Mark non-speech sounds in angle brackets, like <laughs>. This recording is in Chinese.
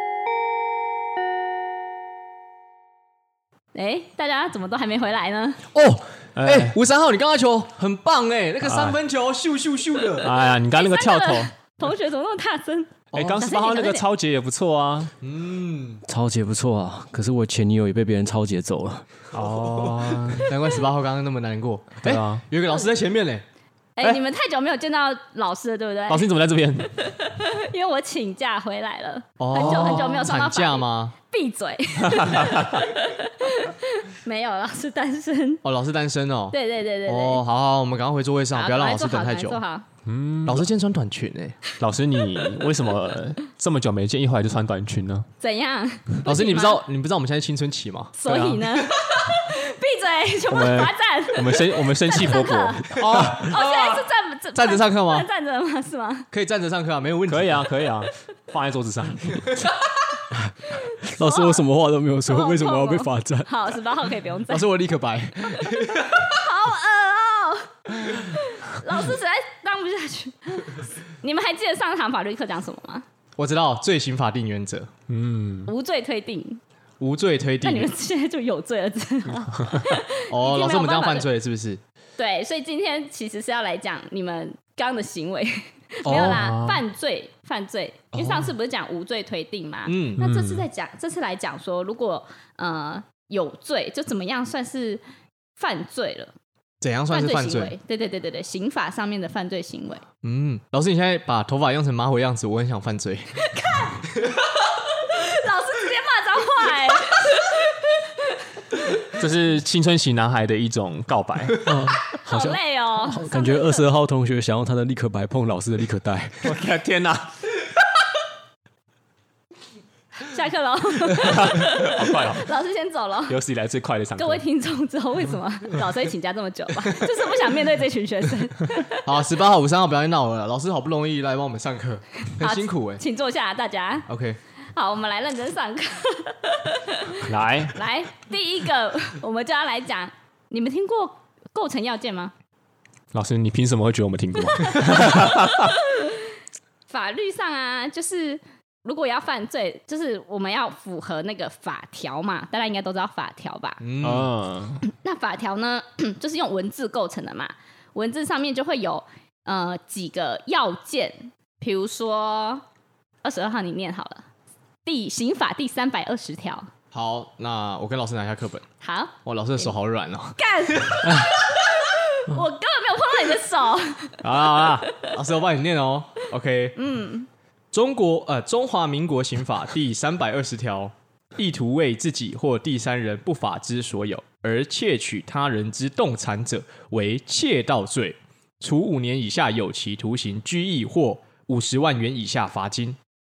哎，大家怎么都还没回来呢？哦，哎哎，五三号，你刚刚球很棒哎，那个三分球咻咻咻 <laughs> 的，哎呀，你刚刚那个跳头，同学怎么那么大声？哎，刚小十心八号那小个心超节也不错啊。嗯，超姐不错啊，可是我前女友也被别人超姐走了。哦，难怪十八号刚刚那么难过。对啊哎有一个老师在前面嘞，哎、哎你们太久没有见到老师了，对不对？ <laughs> 老师你怎么在这边？因为我请假回来了，哦很久很久没有上到法产假律？吗？闭 <laughs> 嘴！没有，老师单身。哦，老师单身哦。对对对对对。哦，好好，我们赶快回座位上，好不要让赶快老师坐好等太赶快久坐。好，老师今天穿短裙 <laughs> 哎，老师你为什么这么久没见，一回来就穿短裙呢？怎样？ <laughs> 老师行你不知吗道你啊不知道我们现在青春期吗？所以呢？ <laughs> 闭嘴！全部我们罚站。我们生我们生气勃上 <laughs> 勃，哦，哦， <laughs> 现在是站站站着上 <laughs> 课吗站？站着吗？是吗？可以站着上课啊，没有问题。可以啊，可以啊，放在桌 <laughs> 子上。老师，我什么话都没有说好，为什么我要被痛哦罚站？好，十八号可以不用站老。师我立刻白。好恶哦！ <laughs> 老师实在当不下去。你们还记得上堂法律课讲什么吗？我知道罪刑法定原则，无罪推定。无罪推那你们定。现在就有罪了，知道吗 <laughs> 哦，已经没有老师我们这办样法犯罪了是不是？对，所以今天其实是要来讲你们刚刚的行为，哦没有啦，犯罪，犯罪，因为上次不是讲无罪推定吗？嗯那这次在讲，这次来讲说，如果呃有罪，就怎么样算是犯罪了？怎样算是犯行罪？为，对对对对对，刑法上面的犯罪行为。 <laughs> 嗯，老师，你现在把头发用成马尾样子，我很想犯 <laughs> 罪。老师直接骂脏 <laughs> 话哎、这是青春期男孩的一种告 <laughs> 白。好累哦，感觉二十二号同学想要他的立刻白碰老师的立刻带。我的天哪，好下课喽，快哦！老师先走了。有史以来最快的一场课各。位听众知道为 <laughs> 什么老师会请假这么久吧？ <laughs> 就是不想面对这群学生。 <laughs> 好，十八号、五三号不要再闹了，老师好不容易来帮我们上课，很辛苦哎、请坐下，大家。 OK，好，我们来认真上课。来，来，第一个，我们就要来讲，你们听过构成要件吗？老师，你凭什么会觉得我们 <laughs> 听过？法律上啊，就是如果要犯罪，就是我们要符合那个法条嘛，大家应该都知道法条吧？嗯，嗯，那法条呢， <clears throat> 就是用文字构成的嘛，文字上面就会有呃几个要件，比如说二十二号你念好了，第刑法第三百二十条，好，那我跟老师拿一下课本。好，哇，老师的手好软哦， <laughs> 干，我根本没有碰到你的手。好啦好啦，老师我帮你念哦。OK，嗯，中国呃《中华民国刑法》第三百二十条，意图为自己或第三人不法之所有而窃取他人之动产者，为窃盗罪，处五年以下有期徒刑、拘役或五十万元以下罚金。